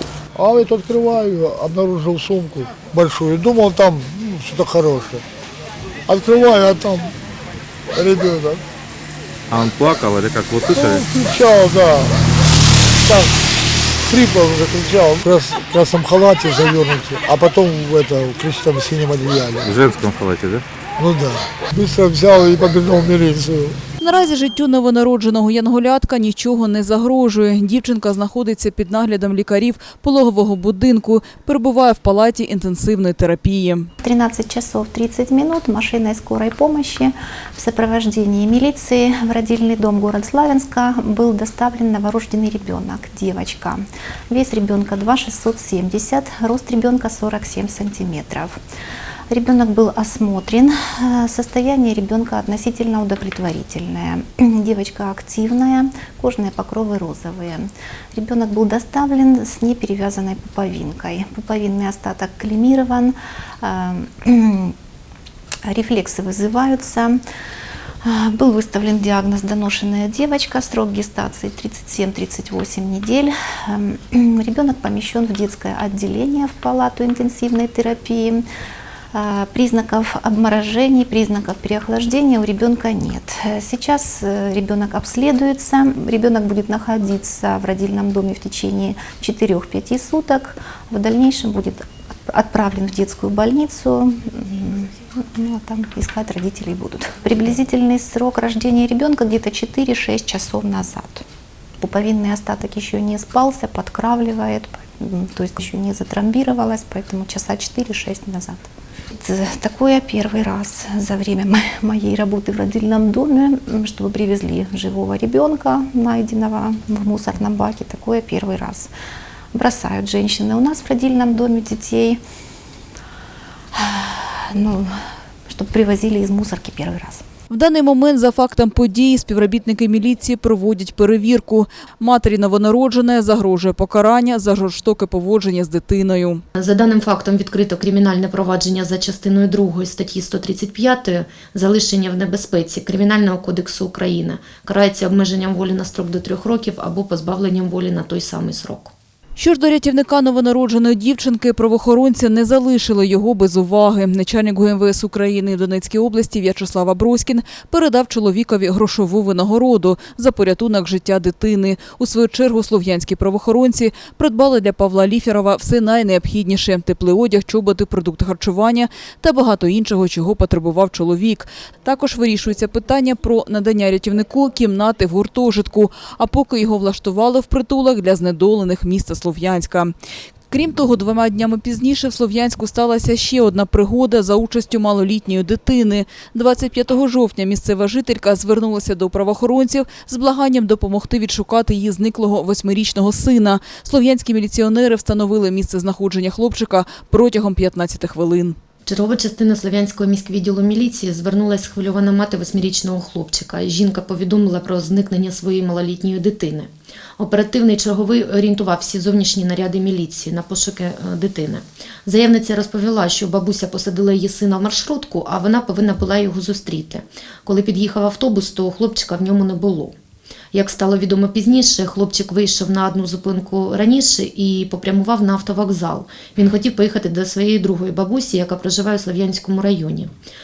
А вот открываю, обнаружил сумку большую. Думал, там ну, что-то хорошее. Открываю, а там ребенок. А он плакал или как? Ну, слышали? кричал, да. Так, хрипло уже кричал. В крас- красном халате завернутый, а потом в это, в крестом синем одеяле. В женском халате, да? Ну да. Быстро взял и побежал в милицию. Наразі життю новонародженого янголятка нічого не загрожує. Дівчинка знаходиться під наглядом лікарів пологового будинку, перебуває в палаті інтенсивної терапії. 13 часов 30 минут машина скорой помощи в сопровождении милиции в родильный дом город Славянска был доставлен новорожденный ребенок, девочка. Вес ребенка 2,670, рост ребенка 47 сантиметрів. Ребенок был осмотрен, э, состояние ребенка относительно удовлетворительное. Девочка активная, кожные покровы розовые. Ребенок был доставлен с неперевязанной пуповинкой. Пуповинный остаток клемирован, э, рефлексы вызываются. А, Был выставлен диагноз «доношенная девочка», срок гестации 37-38 недель. Эм, Ребенок помещен в детское отделение в палату интенсивной терапии. А, Признаков обморожений, признаков переохлаждения у ребенка нет. Сейчас э, ребенок обследуется, ребенок будет находиться в родильном доме в течение 4-5 суток, в дальнейшем будет отправлен в детскую больницу, ну, а там искать родителей будут. Приблизительный срок рождения ребенка где-то 4-6 часов назад. Пуповинный остаток еще не спался, подкравливает, то есть еще не затрамбировалось, поэтому часа 4-6 назад. Такое первый раз за время мо- моей работы в родильном доме, чтобы привезли живого ребенка, найденного в мусорном баке, такое первый раз. Бросают женщины у нас в родильном доме детей, ну, чтобы привозили из мусорки первый раз. В даний момент за фактом події співробітники міліції проводять перевірку. Матері новонародженої загрожує покарання за жорстоке поводження з дитиною. За даним фактом відкрито кримінальне провадження за частиною 2 статті 135 залишення в небезпеці Кримінального кодексу України. Карається обмеженням волі на строк до трьох років або позбавленням волі на той самий срок. Що ж до рятівника новонародженої дівчинки, правоохоронці не залишили його без уваги. Начальник ГМВС України в Донецькій області В'ячеслав Аброськін передав чоловікові грошову винагороду за порятунок життя дитини. У свою чергу слов'янські правоохоронці придбали для Павла Ліферова все найнеобхідніше – теплий одяг, чоботи, продукти харчування та багато іншого, чого потребував чоловік. Також вирішується питання про надання рятівнику кімнати в гуртожитку, а поки його влаштували в притулок для знедолених міста Слов'янська. Крім того, двома днями пізніше в Слов'янську сталася ще одна пригода за участю малолітньої дитини. 25 жовтня місцева жителька звернулася до правоохоронців з благанням допомогти відшукати її зниклого восьмирічного сина. Слов'янські міліціонери встановили місце знаходження хлопчика протягом 15 хвилин. Чергова частина Слов'янського міськвідділу міліції звернулася схвильована мати восьмирічного хлопчика. Жінка повідомила про зникнення своєї малолітньої дитини. Оперативний черговий орієнтував всі зовнішні наряди міліції на пошуки е, дитини. Заявниця розповіла, що бабуся посадила її сина в маршрутку, а вона повинна була його зустріти. Коли під'їхав автобус, то хлопчика в ньому не було. Як стало відомо пізніше, хлопчик вийшов на одну зупинку раніше і попрямував на автовокзал. Він хотів поїхати до своєї другої бабусі, яка проживає у Слов'янському районі.